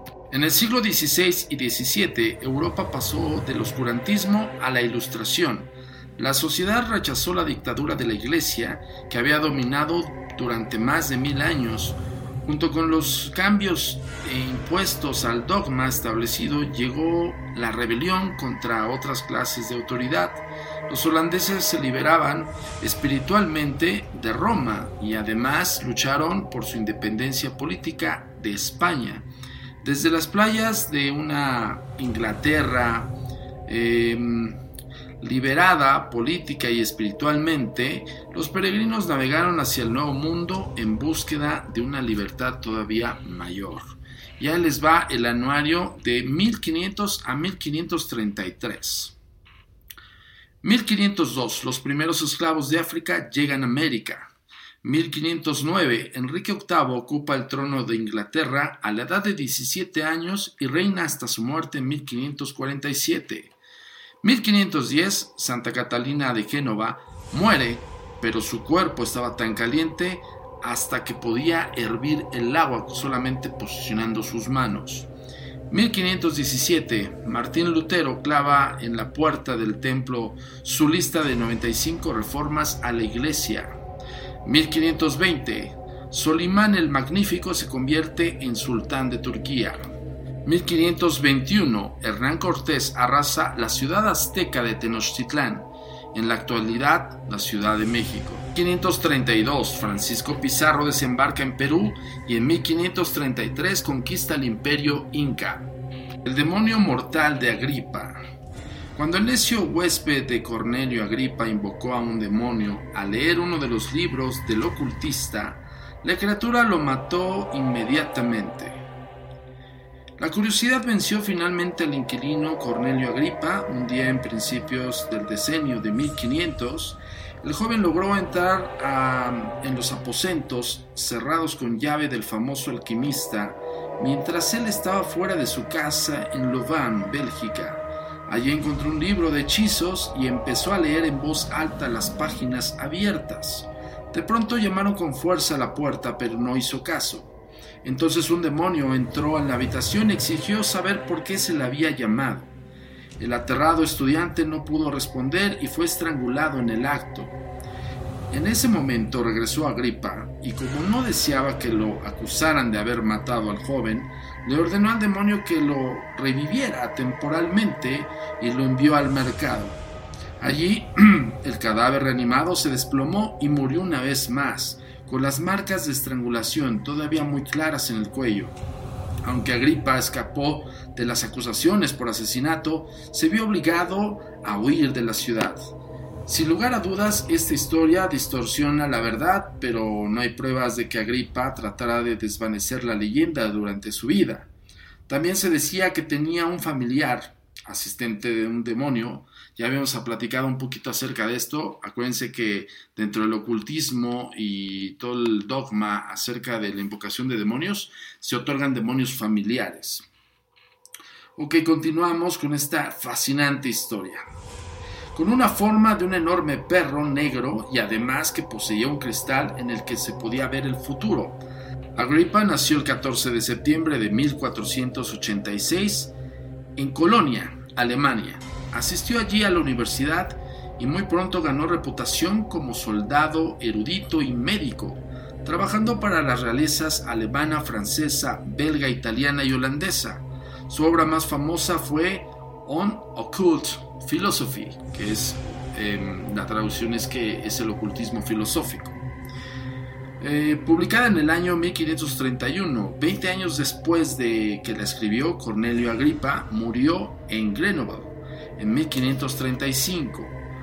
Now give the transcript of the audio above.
En el siglo XVI y XVII, Europa pasó del oscurantismo a la ilustración. La sociedad rechazó la dictadura de la Iglesia, que había dominado durante más de mil años. Junto con los cambios e impuestos al dogma establecido, llegó la rebelión contra otras clases de autoridad. Los holandeses se liberaban espiritualmente de Roma y además lucharon por su independencia política de España. Desde las playas de una Inglaterra em, liberada política y espiritualmente, los peregrinos navegaron hacia el Nuevo Mundo en búsqueda de una libertad todavía mayor. Ya les va el anuario de 1500 a 1533. 1502. Los primeros esclavos de África llegan a América. 1509. Enrique VIII ocupa el trono de Inglaterra a la edad de 17 años y reina hasta su muerte en 1547. 1510. Santa Catalina de Génova muere, pero su cuerpo estaba tan caliente hasta que podía hervir el agua solamente posicionando sus manos. 1517, Martín Lutero clava en la puerta del templo su lista de 95 reformas a la iglesia. 1520, Solimán el Magnífico se convierte en sultán de Turquía. 1521, Hernán Cortés arrasa la ciudad azteca de Tenochtitlán, en la actualidad la Ciudad de México. 1532, Francisco Pizarro desembarca en Perú y en 1533 conquista el imperio inca. El demonio mortal de Agripa. Cuando el necio huésped de Cornelio Agripa invocó a un demonio al leer uno de los libros del ocultista, la criatura lo mató inmediatamente. La curiosidad venció finalmente al inquilino Cornelio Agripa. Un día en principios del decenio de 1500, el joven logró entrar en los aposentos cerrados con llave del famoso alquimista mientras él estaba fuera de su casa en Louvain, Bélgica. Allí encontró un libro de hechizos y empezó a leer en voz alta las páginas abiertas. De pronto llamaron con fuerza a la puerta, pero no hizo caso. Entonces un demonio entró en la habitación y exigió saber por qué se le había llamado. El aterrado estudiante no pudo responder y fue estrangulado en el acto. En ese momento regresó Agripa y como no deseaba que lo acusaran de haber matado al joven, le ordenó al demonio que lo reviviera temporalmente y lo envió al mercado. Allí el cadáver reanimado se desplomó y murió una vez más, con las marcas de estrangulación todavía muy claras en el cuello. Aunque Agripa escapó de las acusaciones por asesinato, se vio obligado a huir de la ciudad. Sin lugar a dudas, esta historia distorsiona la verdad, pero no hay pruebas de que Agripa tratara de desvanecer la leyenda durante su vida. También se decía que tenía un familiar, asistente de un demonio, ya habíamos platicado un poquito acerca de esto. Acuérdense que dentro del ocultismo y todo el dogma acerca de la invocación de demonios, se otorgan demonios familiares. Ok, continuamos con esta fascinante historia. Con una forma de un enorme perro negro y además que poseía un cristal en el que se podía ver el futuro. Agrippa nació el 14 de septiembre de 1486 en Colonia, Alemania. Asistió allí a la universidad y muy pronto ganó reputación como soldado, erudito y médico, trabajando para las realezas alemana, francesa, belga, italiana y holandesa. Su obra más famosa fue On Occult Philosophy, que es em, la traducción es que es el ocultismo filosófico. Eh, publicada en el año 1531, 20 años después de que la escribió, Cornelio Agripa murió en Grenoble, en 1535.